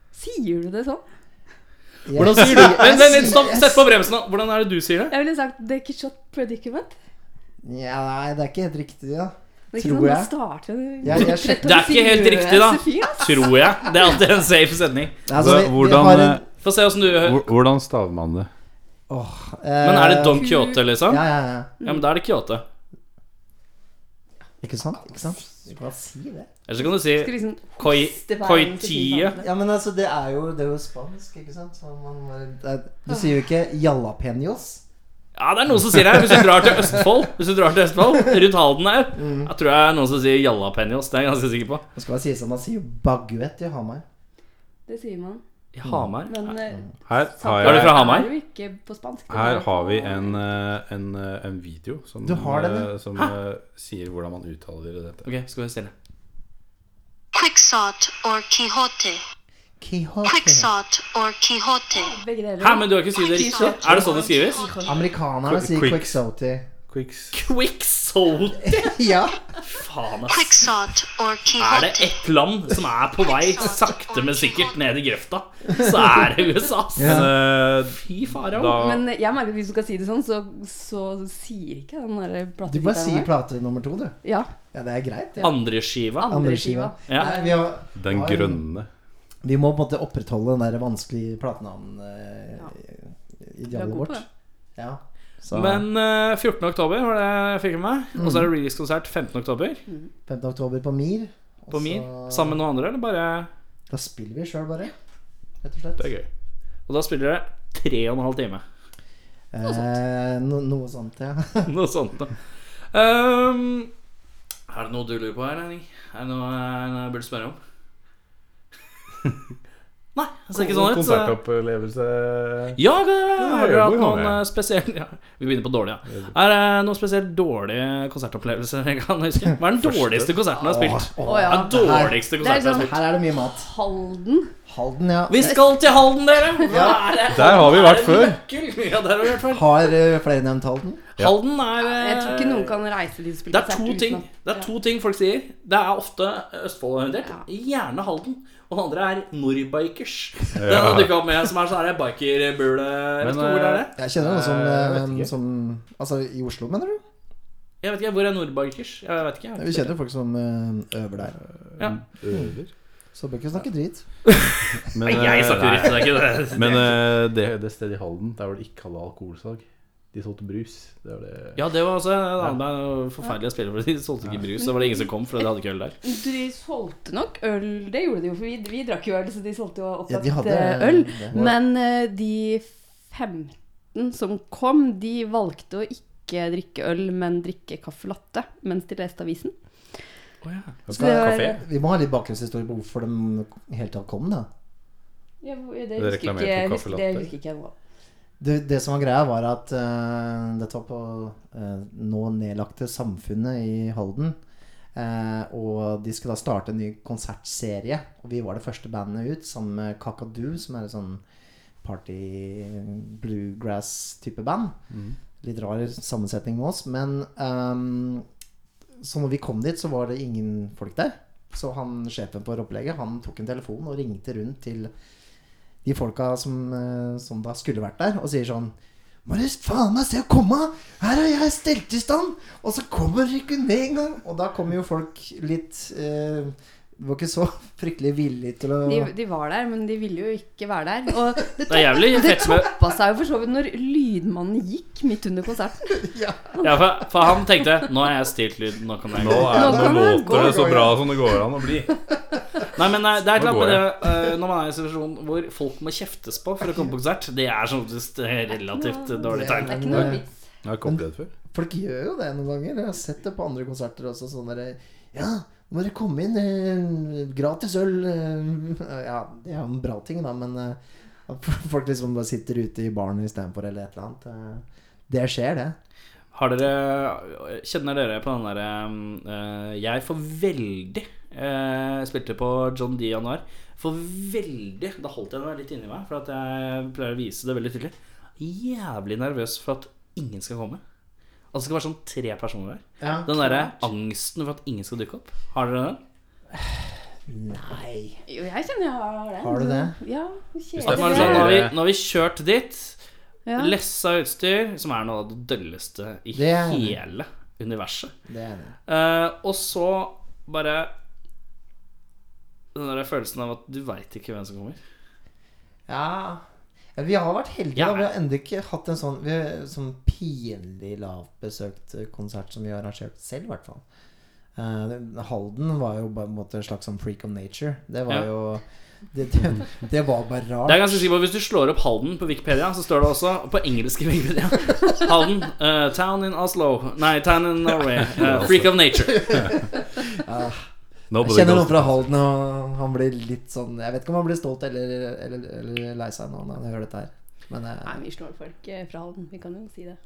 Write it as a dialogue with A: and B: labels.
A: Sier du det sånn?
B: Jeg
C: Hvordan sier du
B: jeg
C: Vent, vent, vent, stopp!
B: sier-
C: Sett på bremsen nå! Hvordan er det du sier det?
A: Jeg ville sagt The Kitshot Predicament.
B: Ja, nei, det er ikke helt riktig, da.
A: Det er ikke
B: Tror
A: sånn,
B: jeg.
A: nå starter det-
B: Jeg- jeg skjønner-
C: Det er ikke helt riktig, da.
A: Seriøse fyr, ass.
C: Tror jeg. Det er alltid en safe setning.
B: Altså, vi, vi
D: Hvordan,
B: har en,
C: Få se åssen du
D: Hvor- Hvordan staver man det?
B: åh,
C: Men er det
B: eh,
C: Don Quijote, liksom?
B: Ja, ja, ja.
C: Ja, men da er det Quijote.
B: Ikke sant? Ikke sant? Du kan si det.
C: Eller så kan du
A: Skal
C: si
A: liksom
C: Koi...
A: hoste veien til
C: Koitie.
A: fingrene.
B: Ja, men altså, det er jo, det er jo spansk, ikke sant? Så man, det er, du sier jo ikke jalapeños.
C: Ja, det er noen som sier det. Hvis du drar til Østfold, Hvis du drar til Østfold rundt Halden her, jeg tror jeg er noen som sier jalapeños. Det er jeg ganske sikker på.
B: Det skal bare sies at man sier baguett i Hamar.
A: Det sier man.
C: I Hamar?
A: Men eh,
D: Her har
C: Er du
D: jeg
C: fra Hamar?
A: er jo ikke på spansk. det
D: Her
A: er
D: har
A: på-
D: vi en, eh, en, eh, en video som,
B: Du har den, ja.
D: eh, som eh, sier hvordan man uttaler dette.
C: Ok, skal vi være stille.
E: Quixote or Quixote.
B: Quijote.
E: Quixote or Quixote.
A: Begge deler.
C: Hæ, men du har ikke skrevet det riktig? Er det sånn det skrives?
B: Amerikanerne sier
D: Quick-
B: quixote.
D: Quicks.
C: Quicksote!
B: Ja.
C: Faen, ass.
E: Quixote or
C: Er det
E: Quixote.
C: ett land som er på vei sakte, men sikkert ned i grøfta, så er det USA, ass.
B: Ja.
D: Eh,
C: Fy farao.
D: da
A: Men jeg merker at hvis du skal si det sånn, så, så sier ikke den der
B: Du bare
A: platetittelen
B: sier
A: der.
B: plate nummer to, du.
A: Ja.
B: Ja, det er greit. Ja.
C: Andre skiva.
A: Andre skiva.
C: Ja.
B: Nei, vi, har,
D: Den grønne.
B: vi må på en måte opprettholde den der vanskelige eh, platenavn-idealet
A: Vi er gode på
B: vårt.
A: det.
B: Ja. Så
C: Men eh, 14. oktober var det jeg fikk med meg. Og så er det release-konsert 15. oktober
B: 15. oktober på Mir. og
C: på Mir.
B: så-
C: Sammen med noen andre, eller bare
B: Da spiller vi sjøl, bare. Rett og slett.
D: Det er gøy.
C: Og da spiller dere tre og en halv time.
B: Eh, no, noe sånt, ja.
C: Noe sånt da. Ehm, er det noe du lurer på her, Henning? Er det noe eh, noe jeg burde spørre om? Nei, det ser ikke sånn ut. så-
D: Konsertopplevelse
C: Ja, det, har
D: det
C: dere hatt
D: må jo
C: noen
D: være.
C: eh, spesielle ja, Vi begynner på dårlig, ja. Er det noen spesielt dårlige konsertopplevelser dere kan huske? Hva er den dårligste konserten dere har spilt?
B: Åh,
A: Å
C: Den
A: ja.
C: dårligste
A: Det
C: konserten
A: er
C: jeg har
A: sånn
C: spilt
B: Her er det mye mat.
A: Halden.
B: Halden, ja.
C: Vi skal til Halden, dere! Hva er det?
D: Der har vi vært før.
C: Nøkkel! Ja, der har vi vært før.
B: Har eh, flere nevnt Halden?
C: Halden er eh,
A: Jeg tror ikke noen kan reise dit og spille
C: Det er
A: konsert
C: to
A: uten
C: ting
A: at-
C: Det er to ting folk sier. Det er ofte eh, Østfold-orientert.
A: Ja.
C: Gjerne Halden. Og den andre er Norrbikers. Den har dukka opp med som er sånn her bikerbule Jeg vet ikke
D: Men,
C: hvor det er. det.
B: Jeg kjenner noen som,
D: Eh, jeg vet
B: eh,
D: ikke.
B: som Altså i Oslo, mener du?
C: Jeg vet ikke, Hvor er Norrbikers? Jeg vet ikke. Jeg
B: Vi
C: vet ikke.
B: kjenner folk som eh, øver der.
D: Øver.
B: Så bør ikke snakke drit.
D: Men,
C: Nei, jeg snakker jo
D: eh,
C: riktig, det er ikke det.
D: nei. Men eh, det, det stedet i Halden der hvor det ikke hadde alkoholsalg De solgte brus. Det var det.
C: Ja, det var også en annen band. Forferdelig å spille for. De solgte ikke brus. Så var det ingen som kom fordi de hadde ikke øl der.
A: De solgte nok øl, det gjorde de jo, for vi, vi drakk jo øl, så de solgte jo
B: Ja,
A: opptatt
B: de hadde
A: eh, øl.
B: det.
A: Men eh, de 15 som kom, de valgte å ikke drikke øl, men drikke caffè latte mens de leste avisen.
B: Skal jeg
A: var-
D: Kafé?
B: Vi må ha litt bakgrunnshistorie på hvorfor de i hele tatt kom, da.
A: Ja,
D: Dere
A: det husker ikke,
D: reklamerte for caffè
A: husker, det
D: latte.
A: husker ikke jeg nå.
B: Det, det som var greia, var at eh, dette var på eh, nå nedlagte Samfunnet i Halden. Eh, og de skulle da starte en ny konsertserie. Og vi var det første bandet ut, sammen med Kakadu, som er et sånn party bluegrass-type band.
D: Mm.
B: Litt rar sammensetning med oss. Men ehm, så når vi kom dit, så var det ingen folk der. Så han, sjefen for opplegget han tok en telefon og ringte rundt til de folka som, eh, som da skulle vært der, og sier sånn må du faen meg se å komme! Her har jeg stelt i stand! Og så kommer dere ikke ned engang! Og da kommer jo folk litt eh, Var ikke så fryktelig villige til å
A: De, de var der, men de ville jo ikke være der. Og det
C: Det er jævlig fett med
A: toppa seg jo for så vidt når lydmannen gikk midt under konserten.
C: ja, for, for han tenkte Nå har jeg stilt lyd, nå kan jeg
D: Nå,
C: gå.
D: er,
A: Nå
D: nå
A: kan man gå,
D: låter det så
B: gå,
D: bra som det går an å bli.
C: Nei, Nei, men nei, det er
D: Nå
C: klart
D: går
C: med det eh, Når man er i en situasjon hvor folk må kjeftes på for å komme på konsert, det er som oftest eh, relativt eh, dårlig
B: Det er
C: tegn.
B: ikke
A: Noe vits.
D: Jeg har ikke opplevd det før.
B: Folk gjør jo det noen ganger. Jeg har sett det på andre konserter også. Sånn derre Ja, nå må dere komme inn. eh, Gratis øl. eh, Ja, det er jo en bra ting, da, men eh, at folk liksom bare sitter ute i baren istedenfor eller et eller annet. eh, Det skjer, det.
C: Har dere Kjenner dere på den derre eh, Jeg får veldig eh, Spilte på John D. i januar. For veldig Da holdt jeg meg litt inni meg, for at jeg pleier å vise det veldig tydelig. Jævlig nervøs for at ingen skal komme. Altså det skal være sånn tre personer der.
B: Ja.
C: Den derre angsten for at ingen skal dukke opp. Har dere den?
B: Nei.
A: Jo, jeg kjenner jeg har det.
B: Har du det?
A: Ja.
C: Nå
D: det
C: har
D: er
A: Kjedelig.
D: sånn-
C: vi, nå har vi kjørt dit.
A: Ja.
C: Lessa utstyr, som er noe av det dølleste i
B: Det er det.
C: hele universet.
B: Det er det.
C: Eh, og så bare den der følelsen av at du veit ikke hvem som kommer.
B: Ja. Ja, Vi har vært heldige.
C: Ja.
B: da Vi har ennå ikke hatt en sånn, vi har, sånn pinlig lavbesøkt eh, konsert som vi har arrangert selv, i hvert fall. Eh, det- Halden var jo bare på en måte en slags sånn freak of nature. Det var
C: Ja.
B: jo det, det, det var bare rart.
C: Det er ganske sikkert, Hvis du slår opp Halden på Wikipedia, så står det også på engelsk i Wikipedia Halden, eh, town in Oslo Nei, town in Norway. eh,
B: altså.
C: freak of nature.
B: Jeg kjenner noen fra Halden, og han blir litt sånn Jeg vet ikke om han blir stolt eller, eller, eller lei seg nå når han hører dette her. Men eh,
A: Nei, vi slår folk eh, fra Halden. Vi kan jo si det.